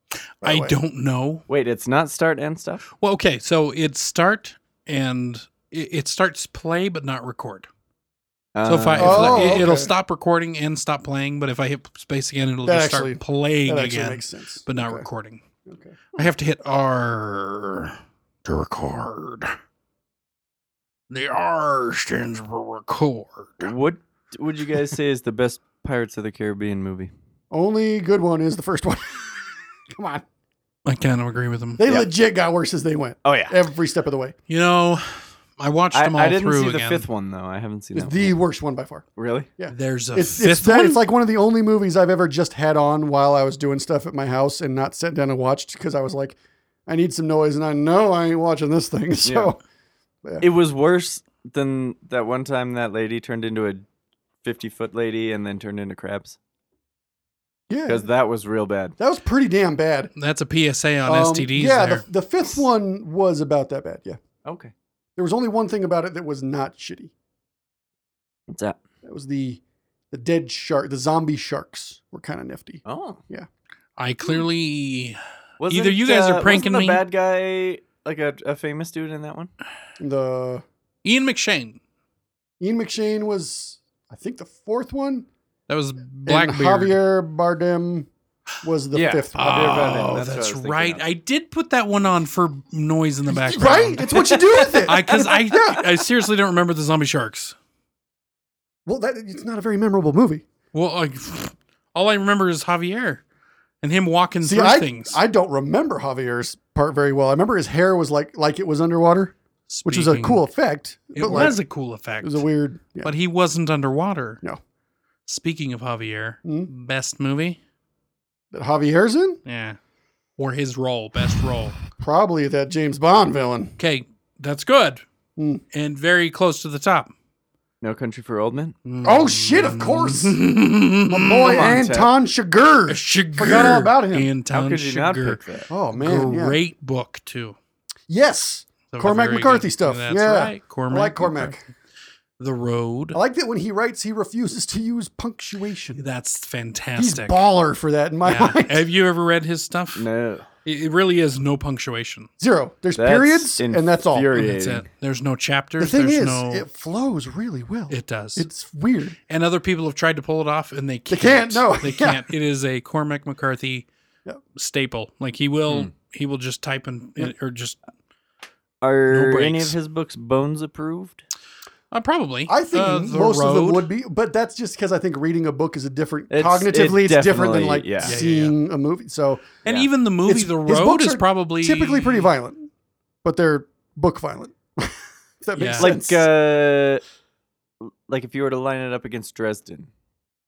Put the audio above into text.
by the I way? don't know. Wait, it's not start and stuff? Well, okay, so it start and it, it starts play, but not record. So if I, if Uh, Oh, I- it, will okay. stop recording and stop playing, but if I hit space again, it'll That just actually- start playing That actually again, makes sense. but not okay. recording. Okay. I have to hit R to record. The R stands for record. what would you guys say is the best Pirates of the Caribbean movie? Only good one is the first one. Come on, I kind of agree with him. they Yeah. legit got worse as they went Oh yeah. every step of the way. You know, I watched I, them all I didn't through see again. the fifth one though. I haven't seen It's that the one. worst one by far. Really? There's a It's fifth it's, that, one. it's like one of the only movies I've ever just had on while I was doing stuff at my house and not sat down and watched because I was like, I need some noise and I know I ain't watching this thing. So It was worse than that one time that lady turned into a fifty foot lady and then turned into crabs. yeah, Because that was real bad. that was pretty damn bad. That's a PSA on Um, STDs. Yeah, there. The, the fifth one was about that bad. Yeah, Okay. there was only one thing about it that was not shitty. What's that? That was the the dead shark, the zombie sharks were kind of nifty. Oh. I clearly Wasn't, you guys are wasn't pranking the me- bad guy like a, a famous dude in that one? The Ian McShane. Ian McShane was, I think, the fourth one. That was and Blackbeard. Javier Bardem was the Yeah. fifth one. Javier Bardem, Oh, that's what I was that's, thinking right. of. I did put that one on for noise in the right? background. It's what you do with um, it. I because I, I seriously don't remember the zombie sharks. well, that, it's not a very memorable movie. Well, like all I remember is Javier and him walking See, through I, things. I don't remember Javier's part very well. I remember his hair was like like it was underwater, which was a Speaking- cool effect. It but was like, a cool effect. it was a weird. Yeah. But he wasn't underwater. No. Speaking of Javier, Mhm. best movie? that Javier's in Yeah. Or his role, best role. probably that James Bond villain. Okay, that's good. Mm. And very close to the top. No Country for Old Men. Oh shit! Of course, Mm-hmm. my boy Boy, Come on, Anton Chigurh. Sugar. Forgot all about him. Anton How could you not Chigurh. pick that? Oh man, yeah. Great book, too. Yes, That was Cormac very McCarthy stuff, That's yeah. right. I Cormac. like Cormac. The Road. I like that when he writes, he refuses to use punctuation. That's He's fantastic. baller for that in my Yeah. mind. Have you ever read his stuff? No. It it really is no punctuation. Zero. There's That's periods, and that's all. infuriating. That's it. There's no The chapters. thing There's is, no. it It, flows really well. does. It's weird. and other people have tried to pull it off, and they can't. can't, no. they Yeah. can't. It is a Cormac McCarthy Yep. staple. Like he will, Hmm. he will just type and or just Are any breaks. of his books Bones approved? uh, probably. I think Uh, The most of Road. them would be, but that's just because I think reading a book is a different It's- cognitively. it it's different than definitely- like yeah. Yeah, yeah, yeah. seeing a movie. So and Yeah. even the movie It's- The his Road books is are probably typically pretty violent, but they're book violent. if that makes Yeah. Like sense. uh like if you were to line it up against Dresden.